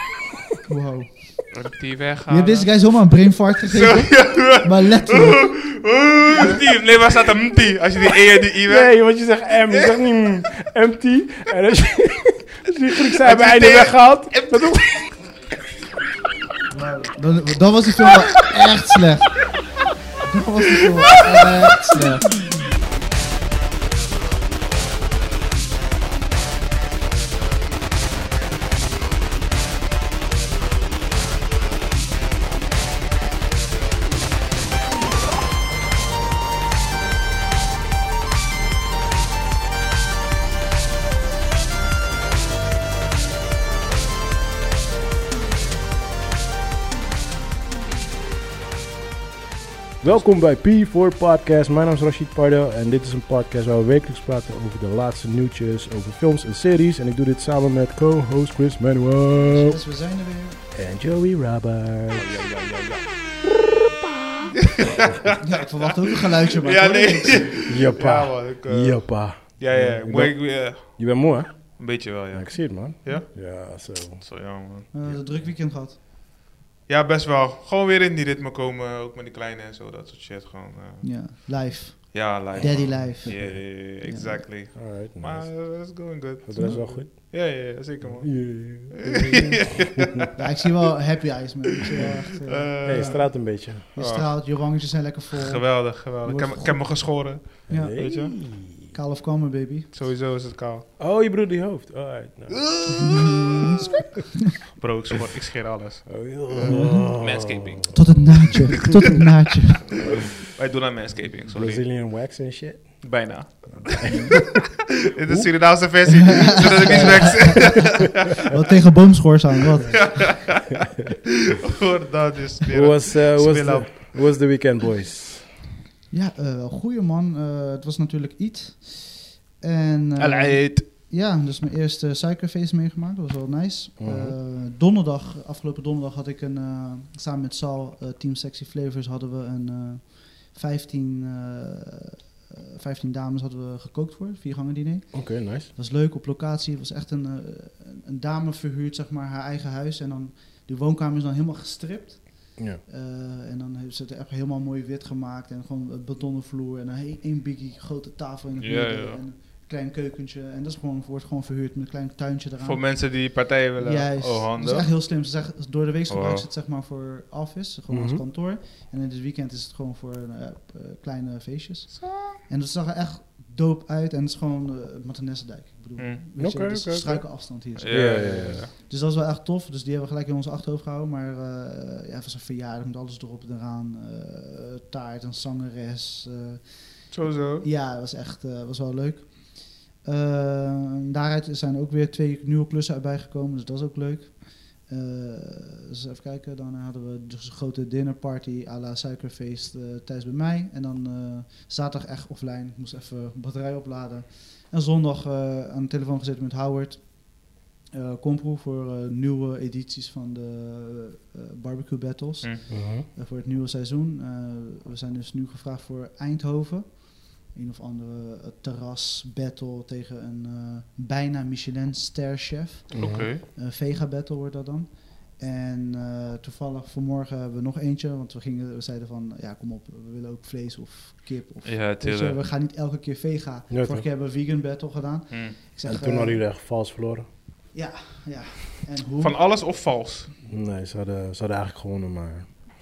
Wow. Die Je hebt weghalen. deze guy zomaar een brain fart gegeven. maar letterlijk. Die- Nee, waar staat een MT? Als je die E en die I weg... Nee, want je zegt M, je zegt niet mm, empty. En als je, als je die Griekse hebben Empty. einde weggehaald, dat doe Dan, dan was die film wel echt slecht. Dan was die film wel echt slecht. Welkom bij P4 Podcast. Mijn naam is Rashid Pardo en dit is een podcast waar we wekelijks praten over de laatste nieuwtjes, over films en series. En ik doe dit samen met co-host Chris Manuel Dus we zijn er weer. en Joey Robert. Ja, ik verwacht ook een geluidje, maar Ja, ik hoor nee. niks. Ja, Ja, Joppa. man. ik, eh, Joppa. Ja, ja. Moet ik... eh, Je bent moe, hè? Een beetje wel, ja. Ja, ik zie het, man. Ja? Ja, zo. Zo jammer, man. we hebben een druk weekend gehad. Ja, best wel. Gewoon weer in die ritme komen. Ook met die kleine en zo. Dat soort shit. Gewoon... eh, Ja, live. ja, live. Daddy man. live. Yeah, yeah, yeah, exactly. Alright, Maar nice. eh, it's going good. Dat is wel goed. Ja, ja, ja, zeker man. Ja, ik zie wel happy eyes, man. Ik zie wel echt... eh, Eh, Nee, je straat een beetje. je straalt, je wangetjes zijn lekker vol. Geweldig, geweldig. Ik heb, ik heb me geschoren. Ja. Hey. Weet Call of Common, baby. Sowieso is het kaal. Oh, je broer die hoofd. Alright. Nou. Bro, ik scheer, ik scheer alles. Oh, joh. Manscaping. Tot het naadje. Tot het naadje. Wij doen aan manscaping, sorry. Brazilian wax en shit. Bijna. Dit is de Surinaamse versie, zodat ik niet weg Wat tegen boomschors aan, wat? Hoor dat is Hoe weer. was, eh, hoe was Spill de- up. hoe was de weekend, boys? Ja, eh, wel goeie man. Eh, het was natuurlijk iets. En... eh, Al-Eid. Ja, dus mijn eerste suikerfeest meegemaakt. Dat was wel nice. Mhm. Eh, donderdag, afgelopen donderdag had ik een... eh, samen met Sal, eh, Team Sexy Flavors, hadden we een... eh 15, eh, eh, 15 dames hadden we gekookt voor. Vier gangen diner. Oké, nice. Het was leuk op locatie. Het was echt een, eh, een- een dame verhuurd, zeg maar, haar eigen huis. En dan, de woonkamer is dan helemaal gestript. Ja. Eh, en dan hebben ze het echt helemaal mooi wit gemaakt. En gewoon een betonnen vloer. En dan he- één biggie, grote tafel in het Ja, midden. ja. En een klein keukentje. En dat is gewoon, wordt gewoon verhuurd met een klein tuintje eraan. Voor mensen die partijen willen. Juist. Oh, Dat is echt handen. heel slim. Ze zeggen, door de week gebruiken Wow. ze het zeg maar voor office, gewoon Mhm. als kantoor. En in het weekend is het gewoon voor eh, eh, kleine feestjes. En dat zag er echt dope uit. En het is gewoon uh, Martinessendijk. Ik bedoel, Mm. weet je, Oké, dus oké, oké. struikenafstand hier. Ja, Ja, ja, ja, ja, ja. ja. Dus dat is wel echt tof. Dus die hebben we gelijk in ons achterhoofd gehouden. Maar eh ja, het was een verjaardag met alles erop en eraan. eh, taart, een zangeres. eh, Zo, zo. ja, dat was echt eh, was wel leuk. Eh, daaruit zijn ook weer twee nieuwe klussen erbij gekomen, dus dat is ook leuk. Eh, dus even kijken, dan hadden we dus een grote dinnerparty à la suikerfeest eh, thuis bij mij. En dan eh, zaterdag echt offline, ik moest even batterij opladen. En zondag eh, aan de telefoon gezeten met Howard. eh Compro voor eh, nieuwe edities van de eh, Barbecue Battles. Mm. Eh, voor het nieuwe seizoen. Eh, we zijn dus nu gevraagd voor Eindhoven. Een of andere eh, terras battle tegen een eh, bijna Michelin ster chef. Oké. Een vega battle wordt dat dan. En eh, toevallig vanmorgen hebben we nog eentje. Want we, gingen, we zeiden van, ja kom op, we willen ook vlees of kip. Of, Ja, Weet je, tuurlijk. we gaan niet elke keer vega. Ja, Vorige toch. keer hebben we vegan battle gedaan. Mm. Ik En zeg, toen eh, hadden jullie echt vals verloren? Ja, ja. En hoe? Van alles of vals? Nee, ze hadden, ze hadden eigenlijk gewonnen, maar...